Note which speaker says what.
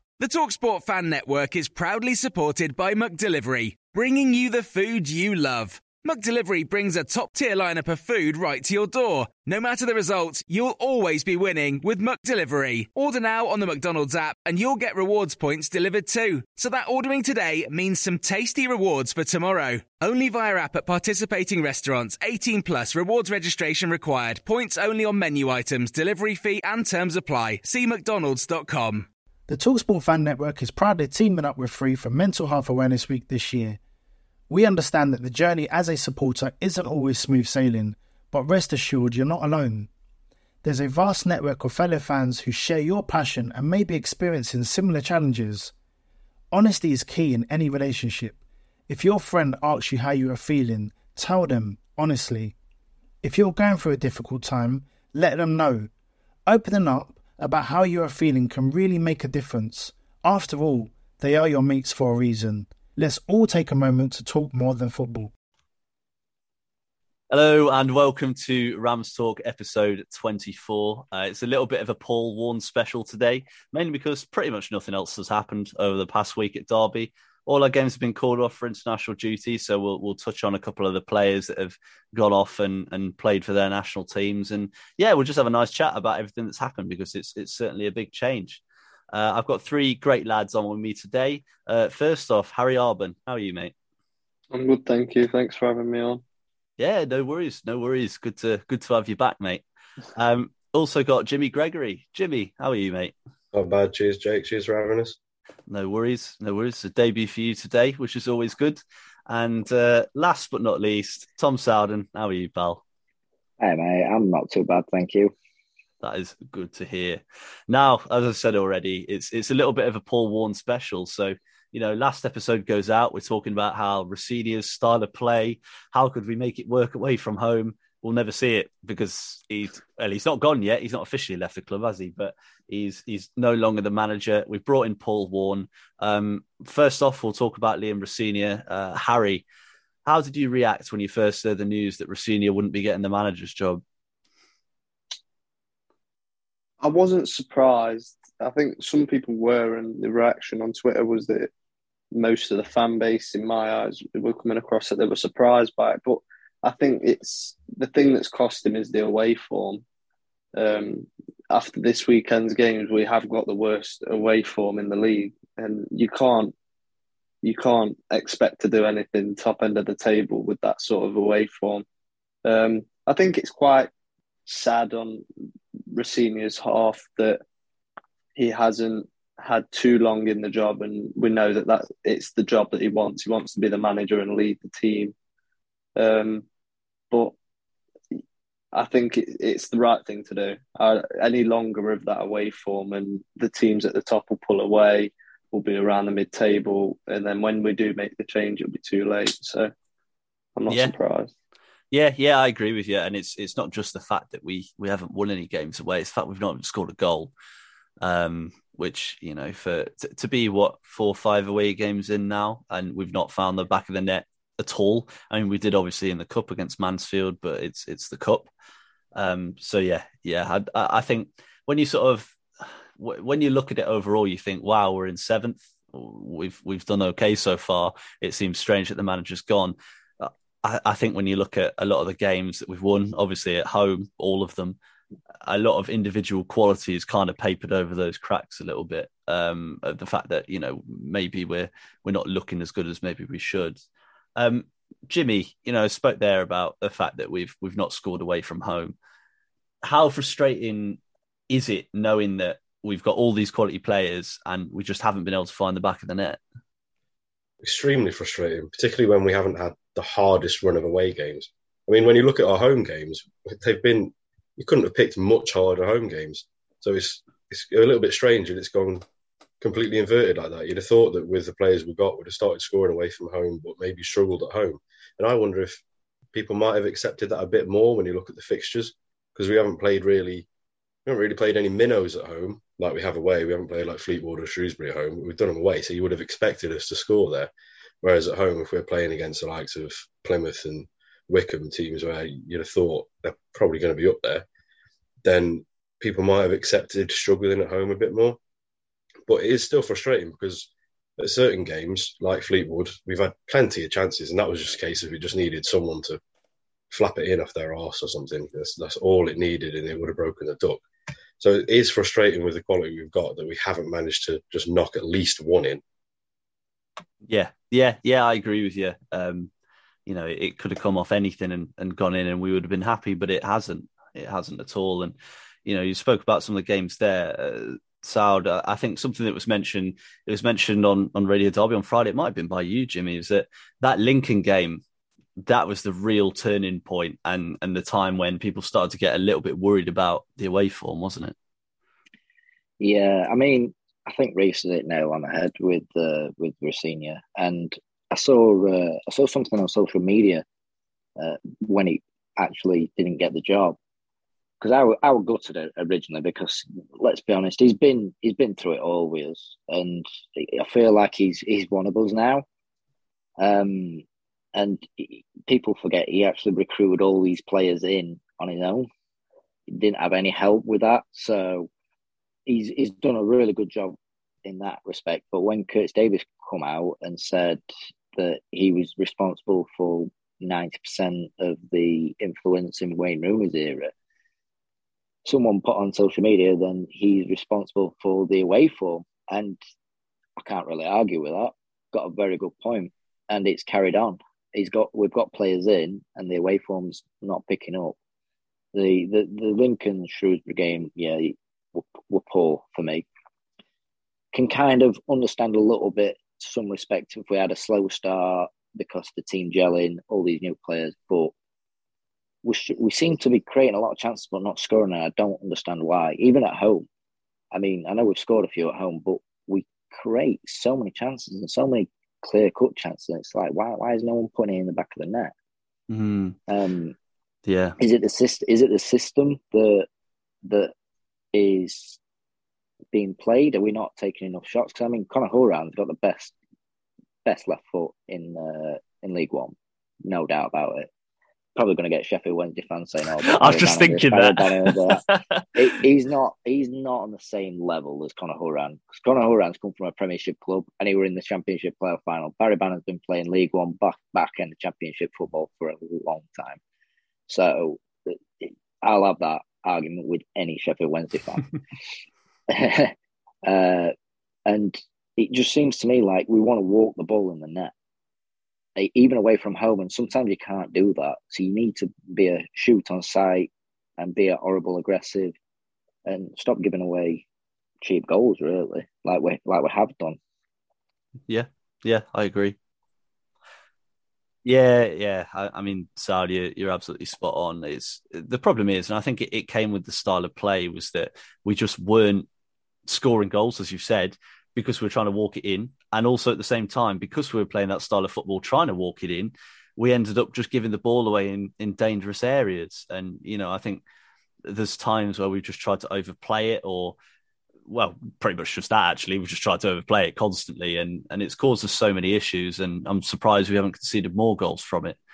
Speaker 1: The TalkSport Fan Network is proudly supported by McDelivery, bringing you the food you love. McDelivery brings a top-tier lineup of food right to your door. No matter the result, you'll always be winning with McDelivery. Order now on the McDonald's app and you'll get rewards points delivered too. So that ordering today means some tasty rewards for tomorrow. Only via app at participating restaurants. 18 plus rewards registration required. Points only on menu items, delivery fee and terms apply. See mcdonalds.com.
Speaker 2: The Talksport Fan Network is proudly teaming up with Free for Mental Health Awareness Week this year. We understand that the journey as a supporter isn't always smooth sailing, but rest assured you're not alone. There's a vast network of fellow fans who share your passion and may be experiencing similar challenges. Honesty is key in any relationship. If your friend asks you how you are feeling, tell them honestly. If you're going through a difficult time, let them know. Opening up about how you are feeling can really make a difference. After all, they are your mates for a reason. Let's all take a moment to talk more than football.
Speaker 3: Hello and welcome to Rams Talk episode 24. Uh, it's a little bit of a Paul Warne special today, mainly because pretty much nothing else has happened over the past week at Derby. All our games have been called off for international duty, so we'll we'll touch on a couple of the players that have gone off and, and played for their national teams, and yeah, we'll just have a nice chat about everything that's happened because it's it's certainly a big change. Uh, I've got three great lads on with me today. Uh, first off, Harry Arbon. How are you, mate?
Speaker 4: I'm good, thank you. Thanks for having me on.
Speaker 3: Yeah, no worries, no worries. Good to good to have you back, mate. Um, also got Jimmy Gregory. Jimmy, how are you, mate?
Speaker 5: Not bad. Cheers, Jake. Cheers for having us.
Speaker 3: No worries, no worries. A debut for you today, which is always good. And uh, last but not least, Tom Sowden. How are you, pal?
Speaker 6: Hey, mate. I'm not too bad, thank you.
Speaker 3: That is good to hear. Now, as I said already, it's it's a little bit of a Paul Warne special. So, you know, last episode goes out. We're talking about how Rosenior's style of play. How could we make it work away from home? We'll never see it because he's well, he's not gone yet. He's not officially left the club, has he? But he's he's no longer the manager. We've brought in Paul Warne. Um, first off, we'll talk about Liam Rosenior. Uh, Harry, how did you react when you first heard the news that Rosenior wouldn't be getting the manager's job?
Speaker 4: I wasn't surprised. I think some people were, and the reaction on Twitter was that most of the fan base, in my eyes, were coming across that they were surprised by it. But I think it's the thing that's cost him is the away form. Um, after this weekend's games, we have got the worst away form in the league, and you can't you can't expect to do anything top end of the table with that sort of away form. Um, I think it's quite sad on Rosenior's half that he hasn't had too long in the job, and we know that that it's the job that he wants. He wants to be the manager and lead the team. Um, but I think it, it's the right thing to do. Uh, any longer of that away form, and the teams at the top will pull away. Will be around the mid-table, and then when we do make the change, it'll be too late. So I'm not
Speaker 3: Yeah.
Speaker 4: surprised.
Speaker 3: Yeah, yeah, I agree with you. And it's it's not just the fact that we we haven't won any games away; it's the fact we've not scored a goal. Um, which you know, for to, to be what four five away games in now, and we've not found the back of the net at all. I mean, we did obviously in the cup against Mansfield, but it's it's the cup. Um, so yeah, yeah, I I think when you sort of when you look at it overall, you think, wow, we're in seventh. We've we've done okay so far. It seems strange that the manager's gone. I, I think when you look at a lot of the games that we've won, obviously at home, all of them, a lot of individual qualities kind of papered over those cracks a little bit. Um, the fact that you know maybe we're we're not looking as good as maybe we should. Um, Jimmy, you know, spoke there about the fact that we've we've not scored away from home. How frustrating is it knowing that we've got all these quality players and we just haven't been able to find the back of the net?
Speaker 5: Extremely frustrating, particularly when we haven't had the hardest run of away games. I mean, when you look at our home games, they've been you couldn't have picked much harder home games. So it's it's a little bit strange and it's gone completely inverted like that. You'd have thought that with the players we got, we'd have started scoring away from home, but maybe struggled at home. And I wonder if people might have accepted that a bit more when you look at the fixtures because we haven't played really, we haven't really played any minnows at home like we have away. We haven't played like Fleetwood or Shrewsbury at home. We've done them away, so you would have expected us to score there. Whereas at home, if we're playing against the likes of Plymouth and Wycombe teams where you'd have thought they're probably going to be up there, then people might have accepted struggling at home a bit more. But it is still frustrating because at certain games, like Fleetwood, we've had plenty of chances, and that was just a case of we just needed someone to flap it in off their arse or something. That's, that's all it needed, and it would have broken the duck. So it is frustrating with the quality we've got that we haven't managed to just knock at least one in.
Speaker 3: Yeah, yeah, yeah. I agree with you. Um, you know, it could have come off anything and, and gone in, and we would have been happy, but it hasn't. It hasn't at all. And you know, you spoke about some of the games there. Uh, Saud, I think something that was mentioned, it was mentioned on, on Radio Derby on Friday, it might have been by you, Jimmy, is that that Lincoln game, that was the real turning point and, and the time when people started to get a little bit worried about the away form, wasn't it?
Speaker 6: Yeah, I mean, I think Reese hit it nail on the head with uh, with Rosenior, and I saw uh, I saw something on social media uh, when he actually didn't get the job, because I, I gutted it originally because let's be honest, he's been he's been through it all with us, and I feel like he's he's one of us now. Um, and people forget he actually recruited all these players in on his own. He didn't have any help with that, so he's he's done a really good job in that respect. But when Curtis Davies come out and said that he was responsible for ninety percent of the influence in Wayne Rooney's era, someone put on social media, then he's responsible for the away form. And I can't really argue with that. Got a very good point, and it's carried on. He's got we've got players in, and the away form's not picking up. The the the Lincoln Shrewsbury game, yeah, were, were poor for me. Can kind of understand a little bit, some respect, if we had a slow start because the team gelling, all these new players, but we, sh- we seem to be creating a lot of chances but not scoring, and I don't understand why. Even at home, I mean, I know we've scored a few at home, but we create so many chances and so many clear cut chances. And it's like, why why is no one putting it in the back of the net?
Speaker 3: Mm.
Speaker 6: Um,
Speaker 3: yeah,
Speaker 6: is it the system? Is it the system that that is being played? Are we not taking enough shots? Because I mean, Conor Hourihane's got the best best left foot in uh, in League One, no doubt about it probably going to get Sheffield Wednesday fans saying, "Oh,
Speaker 3: I was just thinking that
Speaker 6: it, he's not he's not on the same level as Conor Hourihane because Conor Hourihane's come from a Premiership club and he were in the Championship playoff final. Barry Bannan's been playing League One back back in the Championship football for a long time, so I'll have that argument with any Sheffield Wednesday fan. uh, and it just seems to me like we want to walk the ball in the net even away from home. And sometimes you can't do that. So you need to be a shoot on sight and be a horrible aggressive and stop giving away cheap goals, really, like we like we have done.
Speaker 3: Yeah, yeah, I agree. Yeah, yeah. I, I mean, Sal, you're absolutely spot on. It's the problem is, and I think it, it came with the style of play was that we just weren't scoring goals, as you said, because we we're trying to walk it in and also at the same time, because we were playing that style of football, trying to walk it in, we ended up just giving the ball away in, in dangerous areas. And, you know, I think there's times where we've just tried to overplay it or, well, pretty much just that actually. We've just tried to overplay it constantly and, and it's caused us so many issues. And I'm surprised we haven't conceded more goals from it